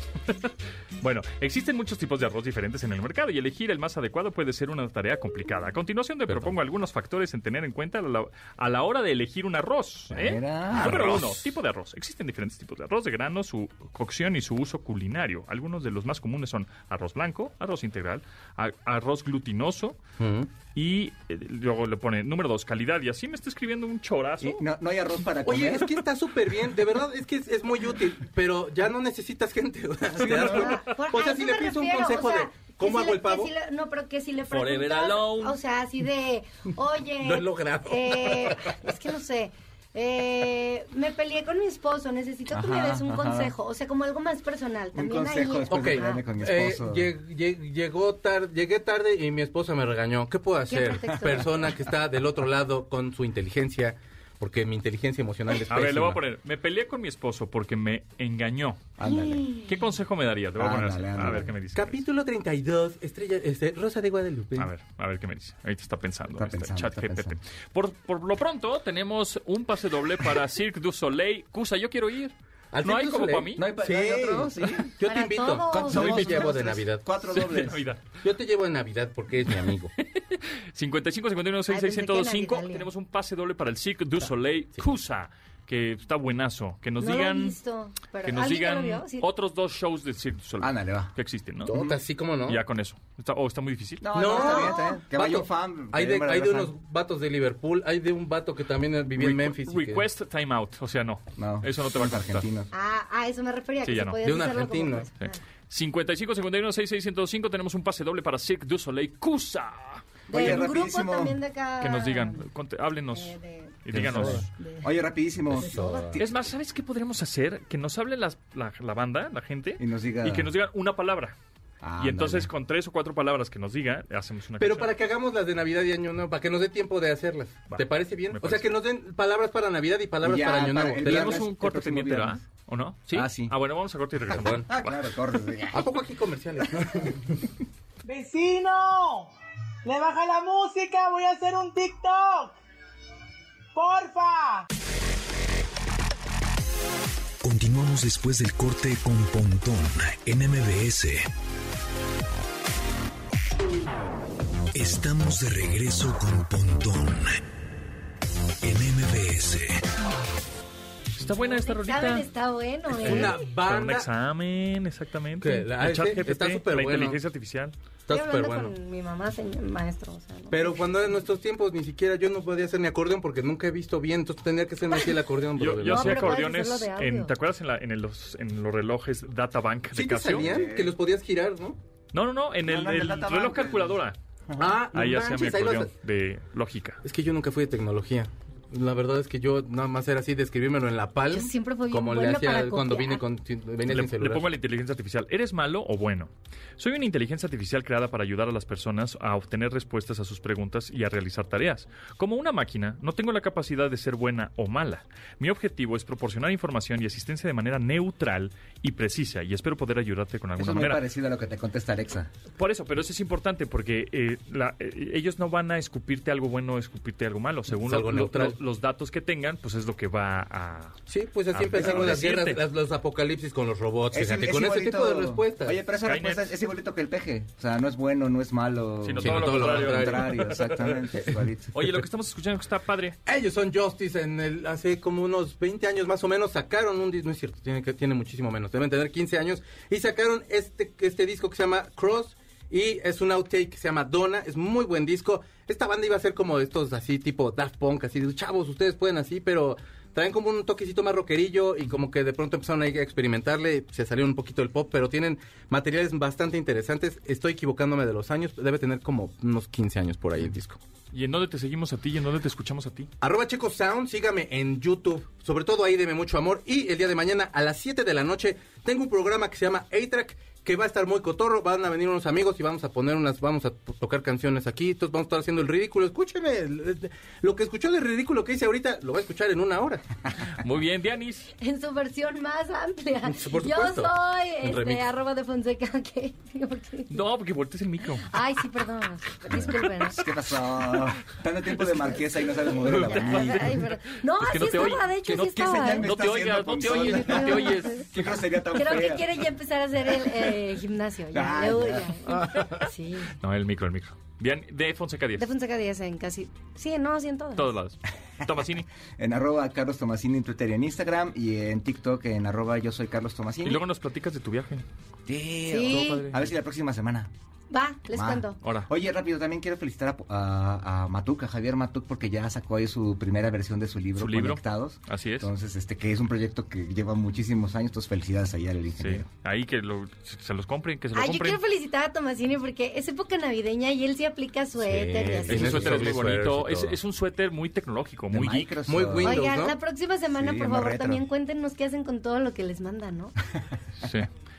Bueno, existen muchos tipos de arroz diferentes en el mercado y elegir el más adecuado puede ser una tarea complicada. A continuación te propongo algunos factores en tener en cuenta a la, a la hora de elegir un arroz. ¿eh? Mira. Número Arroz. uno, tipo de arroz. Existen diferentes tipos de arroz de grano, su cocción y su uso culinario. Algunos de los más comunes son arroz blanco, arroz integral, a- arroz glutinoso y eh, luego le pone número dos, calidad. Y así me está escribiendo un chorazo. ¿y no, no hay arroz para comer. Oye, es que está súper bien, de verdad, es que es, es muy útil, pero ya no necesitas gente. O sea, ¿te das cuenta? Ah, por- O sea, a si eso le me pides un refiero, consejo o sea, de cómo que si hago le- el pavo. que si le- no, pero que si le Forever preguntas, alone. o sea, así de, oye, Lo he logrado. eh, es que no sé, eh, me peleé con mi esposo, necesito que me Ajá, des un ajá. consejo, o sea, como algo más personal, Un también consejo ahí. después Ok, de pelearme con mi eh, esposo. lleg- lleg- llegó tarde, llegué tarde y mi esposa me regañó. ¿Qué puedo hacer? pretexto? Persona que está del otro lado con su inteligencia, porque mi inteligencia emocional es A ver, le voy a pésima. poner, me peleé con mi esposo porque me engañó. Ándale. ¿Qué consejo me darías? Le voy a poner así. Ándale, A ándale. ver qué me dice. Capítulo 32, estrella, este, Rosa de Guadalupe. A ver, a ver qué me dice. Ahorita está pensando. Está este pensando, chat está GPT. pensando. Por, por lo pronto, tenemos un pase doble para Cirque du Soleil. Cusa, yo quiero ir. Al ¿No hay Cirque du como Soleil. para mí? ¿No hay, pa- Sí. ¿no hay otro? Sí. Yo te Para invito. todos. ¿Cuántos Yo somos? te llevo Dos, de tres, Navidad. Cuatro Sí, dobles. Navidad. Yo te llevo de Navidad porque es mi amigo. 55 51 Ay, pensé que 1025 Navidad, Tenemos un pase doble para el Cirque du Soleil. Cusa, que está buenazo. Que nos No lo he digan. visto, pero- que nos ¿alguien ya lo digan vio? Sí. otros dos shows del Cirque du Soleil. Ándale, va. Que existen, ¿no? Tota, sí, cómo no. Ya con eso. Está, oh, está muy difícil. No, no, está bien, está bien. Que vaya Vato, un fan. Hay que de, venga hay de la unos fan. vatos de Liverpool, hay de un vato que también vivía en Requ- Memphis. y que- Request timeout. O sea, no. No, Eso no te va a los contestar. argentinos. Ah, a eso me refería, Sí, que ya se no. podía De un hacerlo como argentino. personal. Sí. 55 51 6605 tenemos un pase doble para Cirque du Soleil Cusa. De Oye, un grupo rapidísimo. también de acá. Que nos digan, conte- háblenos Eh, de- y díganos. Oye, rapidísimo. Es más, ¿sabes qué podríamos hacer? Que nos hable las- la, la banda, la gente, Y nos diga- y que nos digan una palabra. Ah, y entonces ándale. con tres o cuatro palabras que nos diga, hacemos una Pero canción. para que hagamos las de Navidad y Año Nuevo, para que nos dé tiempo de hacerlas. Va, ¿Te parece bien? me O sea, parece. que nos den palabras para Navidad y palabras Y ya, para Año para Nuevo. el ¿Te Tenemos late? viernes, un el corte próximo pendiente, ¿verdad? viernes. ¿O no? ¿Sí? Ah, sí. Ah, bueno, vamos a corte y regresamos. Ah, claro, corres. ¿A poco aquí comerciales? ¡Vecino! ¡Le baja la música! ¡Voy a hacer un TikTok! ¡Porfa! Continuamos después del corte con Pontón en MBS. Estamos de regreso con Pontón en MBS. Está buena esta Examen rolita. está bueno, ¿eh? Una Para un banda. examen, exactamente. Que la- El chat este GPT, está súper la bueno. inteligencia artificial. Está Estoy súper hablando bueno. con mi mamá, señor maestro, o sea, ¿no? Pero cuando en nuestros tiempos ni siquiera yo no podía hacer ni acordeón porque nunca he visto bien, entonces tendría que hacerme así el acordeón. Yo, pero de yo verdad. hacía pero puedes acordeones, hacerlo de en, audio. ¿te acuerdas en, la- en el- los, en los relojes Databank de ¿Sí te Casio? sabían que los podías girar, no? No, no, no, en el, no, en el el Databank, reloj el- calculadora. Ah, no Ahí hacía mi manches, ahí los- acordeón de lógica. Es que yo nunca fui de tecnología. La verdad es que yo nada más era así, describírmelo en la palma. Yo siempre fui bien Como le buena hacía para cuando copiar. vine, con, venía le, sin le celular. pongo a la inteligencia artificial, ¿eres malo o bueno? Soy una inteligencia artificial creada para ayudar a las personas a obtener respuestas a sus preguntas y a realizar tareas. Como una máquina, no tengo la capacidad de ser buena o mala. Mi objetivo es proporcionar información y asistencia de manera neutral y precisa, y espero poder ayudarte con Eso alguna es muy manera. parecido a lo que te contesta Alexa. Por eso, pero eso es importante porque eh, la- eh, ellos no van a escupirte algo bueno o escupirte algo malo. Según Es lo- algo lo- neutral. lo- los datos que tengan, pues es lo que va a... Sí, pues así Ah, empezamos pero las guerras, decirte. las- los apocalipsis con los robots, fíjate, con ese tipo igualito- de respuestas. Oye, pero esa Skynet. respuesta es, es igualito que el peje. O sea, no es bueno, no es malo. Sino todo lo contrario. contrario, exactamente. es igualito. Oye, lo que estamos escuchando está padre. Ellos son Justice en el, hace como unos 20 años más o menos sacaron un disco, no es cierto, tiene, que, tiene muchísimo menos, deben tener 15 años y sacaron este, este disco que se llama Cross y es un outtake que se llama Donna, es muy buen disco. Esta banda iba a ser como de estos así tipo Daft Punk, así de chavos, ustedes pueden así, pero traen como un toquecito más rockerillo y como que de pronto empezaron ahí a experimentarle, se salió un poquito el pop, pero tienen materiales bastante interesantes. Estoy equivocándome de los años, debe tener como unos 15 años por ahí el disco. ¿Y en dónde te seguimos a ti y en dónde te escuchamos a ti? Arroba Checo Sound, sígame en YouTube. Sobre todo ahí deme mucho amor. Y el día de mañana a las 7 de la noche tengo un programa que se llama A-Track que va a estar muy cotorro. Van a venir unos amigos y vamos a poner unas, vamos a to- tocar canciones aquí. Entonces vamos a estar haciendo el ridículo. Escúcheme, el- lo que escuchó de ridículo que hice ahorita lo va a escuchar en una hora. Muy bien, Dianis. En su versión más amplia. Por Yo supuesto. soy Un este, remix. arroba de Fonseca. ¿qué? ¿Por qué? No, porque voltees el micro. Ah, Ay, sí, perdón. Disculpen. ¿Qué pasó? Tanto tiempo de marquesa y no sabes mover la varita. Ay, perdón. No, Es que no así te estaba, oye. de hecho, Que no- así ¿qué estaba. señal ¿eh? me No está te oigas, haciendo, no te Ponzola? oyes, no te oyes. Qué grosería tan Creo que fea. quiere ya empezar a hacer el eh, gimnasio. Ya, Ah, luego ya. ya. Sí. No, el micro, el micro. Bien, de Fonseca 10. De Fonseca 10 en casi. Sí, no, sí en todas. todos lados. Tomasini. En arroba Carlos Tomasini en Twitter y en Instagram. Y en TikTok en arroba yo soy Carlos Y Tomasini. luego nos platicas de tu viaje. Tío, Sí. todo padre. A ver si la próxima semana. Va, les Ma. cuento. Ahora. Oye, rápido, también quiero felicitar a, a, a Matuk, a Javier Matuk, porque ya sacó ahí su primera versión de su libro, Su libro. Conectados. Así es. Entonces, este, que es un proyecto que lleva muchísimos años, entonces felicidades allá al Sí. ingeniero. Ahí que lo- se los compren, que se los Ay, Ah, yo compren. quiero felicitar a Tomasini porque es época navideña y él sí aplica suéter y Sí, así. Ese Tiene suéter es sus muy softwares bonito. y Es, todo. es un suéter muy tecnológico, De muy geek. Microsoft. muy Windows, Oigan, ¿no? la próxima semana, Sí, por más favor, retro. también cuéntenos qué hacen con todo lo que les mandan, ¿no? Sí.